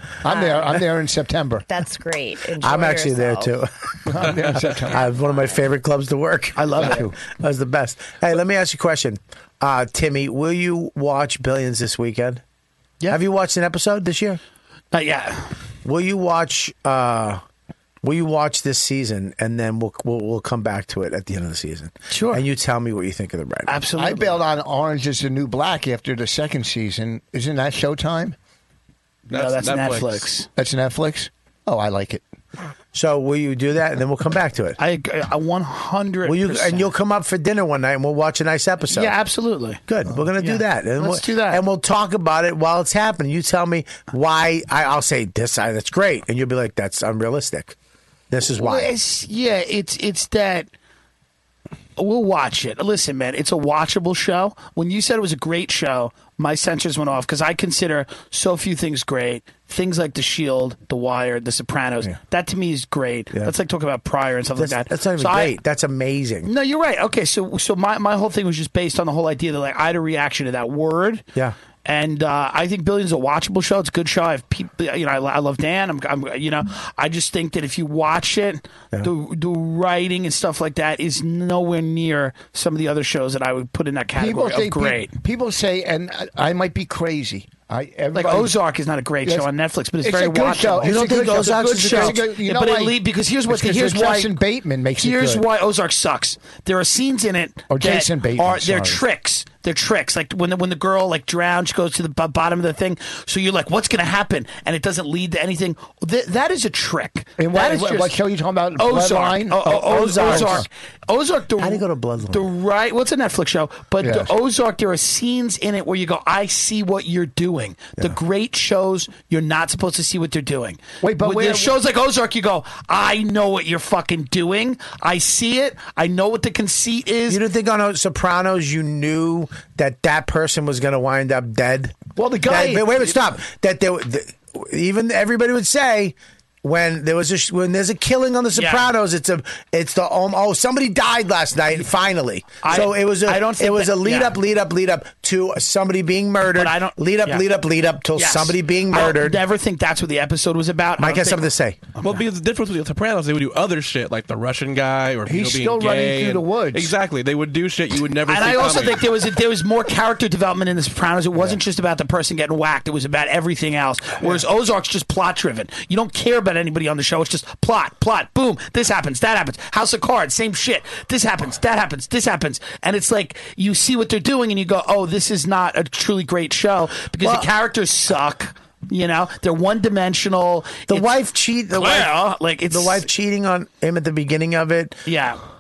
I'm there. I'm there in September. That's great. Enjoy I'm actually yourself. there too. I'm one of my favorite clubs to work. I love it. That was the best. Hey, let me ask you a question, uh, Timmy. Will you watch Billions this weekend? Yeah. Have you watched an episode this year? Not yet. Will you watch? Uh, will you watch this season, and then we'll, we'll we'll come back to it at the end of the season. Sure. And you tell me what you think of the writing. I bailed on Orange is the New Black after the second season. Isn't that Showtime? No, that's Netflix. Netflix. That's Netflix. Oh, I like it. So will you do that, and then we'll come back to it? I uh, I 100. Will you? And you'll come up for dinner one night, and we'll watch a nice episode. Yeah, absolutely. Good. We're gonna Yeah. do that. And Let's we'll, do that. And we'll talk about it while it's happening. You tell me why. I, I'll say this. I, that's great, and you'll be like, "That's unrealistic. This is Well, why." it's, yeah, it's it's that. We'll watch it. Listen, man, it's a watchable show. When you said it was a great show, my sensors went off because I consider so few things great. Things like The Shield, The Wire, The Sopranos. That to me is great. That's like talk about Pryor and stuff That's, like that. that's not even So I- great. that's amazing. no, you're right. Okay, so so my, my whole thing was just based on the whole idea that like I had a reaction to that word. Yeah. And uh, I think Billions is a watchable show. It's a good show. I have people, you know, I, lo- I love Dan. I'm, I'm, you know, I just think that if you watch it, the the writing and stuff like that is nowhere near some of the other shows that I would put in that category of pe- great. people say, and I, I might be crazy. I Like everybody- Ozark is not a great Yes. show on Netflix, but it's, It's very a good show. watchable. You It's don't a think good show. It's a Ozark's good a good show? show? It's a good- you Yeah, know but why? it lead, because here's what It's 'cause here's the why Jason Bateman makes it Here's good. why Ozark sucks. There are scenes in it Or that Jason Bateman, are they're sorry. tricks. They're tricks. Like when the when the girl like drowns, she goes to the b- bottom of the thing. So you're like, what's going to happen? And it doesn't lead to anything. Th- that is a trick. And what- That is what- just- what show you talking about? Ozark. Bloodline? Oh, oh, Oh, oh, Ozark. Ozark. Ozark. The, How do you go to Bloodline? The right. What's a Netflix show? But Yes. the Ozark, there are scenes in it where you go, I see what you're doing. The great shows, you're not supposed to see what they're doing. Wait, but With where- there's shows like Ozark, you go, I know what you're fucking doing. I see it. I know what the conceit is. You didn't think on Sopranos you knew that that person was going to wind up dead? Well, the guy- That, wait, wait, a minute, stop. That there, the, even everybody would say when there was a, sh- when there's a killing on the Yeah. Sopranos, it's a it's the um, oh somebody died last night. Finally, I- so it was a I don't think it was that- a lead yeah. up, lead up, lead up to somebody being murdered. But I don't- lead up, yeah. lead up, lead up till Yes. somebody being I don't murdered. never think that's what the episode was about. Mike I has something to say. Well, because the difference with the Sopranos, they would do other shit like the Russian guy or He's you know, still being running gay through the and- woods. Exactly, they would do shit you would never. And see I also coming. think there was a, there was more character development in The Sopranos. It wasn't just about the person getting whacked. It was about everything else. Whereas Ozark's just plot driven. You don't care about anybody on the show. It's just plot, plot, boom. This happens, that happens. House of Cards, same shit. This happens, that happens, this happens. And it's like you see what they're doing, and you go, "Oh, this is not a truly great show because Well- the characters suck." You know, they're one dimensional. The wife cheat. The Well, wife, like it's the wife cheating on him at the beginning of it. Yeah.